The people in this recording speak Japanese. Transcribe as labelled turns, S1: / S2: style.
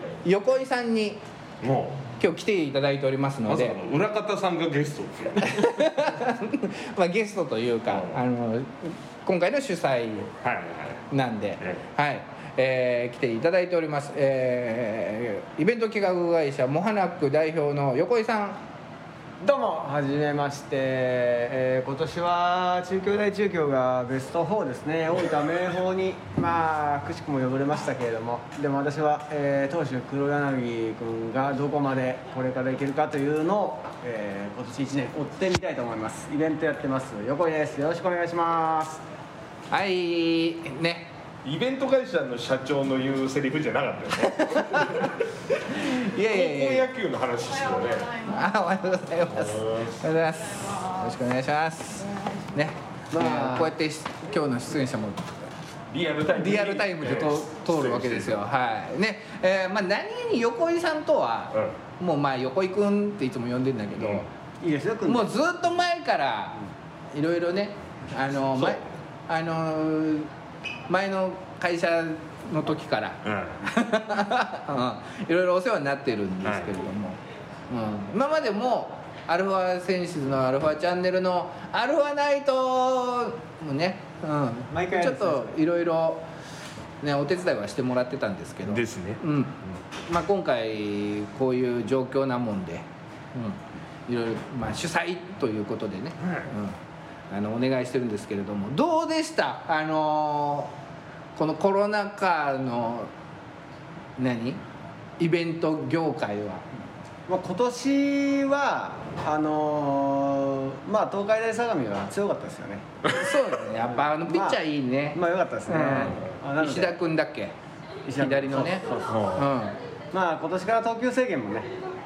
S1: 横井さんに
S2: も
S1: 今日来ていただいております
S2: う。
S1: の
S2: まさ
S1: で
S2: かの裏方さんがゲストっていうね。
S1: まあ、ゲストというか、
S2: うん
S1: あの今回の主催
S2: はいは
S1: なんで、
S2: え
S1: はいえー来ていただいております、えーイベント企画会社モハナック代表の横井さん
S3: どうもはじめまして、えー今年は中京大中京がベスト4ですね大分明豊にまあくしくも敗れましたけれどもでも私は、えー、当主黒柳君がどこまでこれからいけるかというのを、えー今年1年追ってみたいと思いますイベントやってます横井ですよろしくお願いします
S1: はいね
S2: い。イベント会社の社長の言うセリフじゃなかったよね。
S1: いやいやいやいや
S2: 高校野球の話してたね。
S1: あおはようございますおはようございますよろしくお願いしますね
S3: まあ
S1: まあ、こうやってし今日の出演者も
S2: リアルタイムに
S1: リアルタイムでと、
S2: えー
S1: 通るわけですよはいねえーまあ、何気に横井さんとは、もうまあ横井くんっていつも呼んでんだけど、
S2: うん
S3: いいですよ君
S1: もうずっと前からいろいろねあの
S2: そう
S1: 前あの前の会社の時 から
S2: う
S1: いろいろお世話になってるんですけれども、うん、今までもアルファ選手のアルファチャンネルのアルファナイトもね、うん、
S3: 毎回
S1: ち
S3: や
S1: ょっ
S3: るんですね
S1: といろいろねお手伝いはしてもらってたんですけど
S2: んですね
S1: うんまあ、今回こういう状況なもんで、うん、いろいろ、まあ、主催ということでね、うん、あのお願いしてるんですけれどもどうでしたあのーこのコロナ禍の何イベント業界 は
S3: まあ、今年はあのーまあ東海大相模が強かったですよね
S1: そうだねやっぱあのピッチャーいいね、
S3: まあ良かったですね、
S1: うん
S3: あなので
S1: 石田君だっけ
S3: 石田君
S1: 左のね
S3: そうそうそう
S1: う
S3: まあ今年から投球制限もね、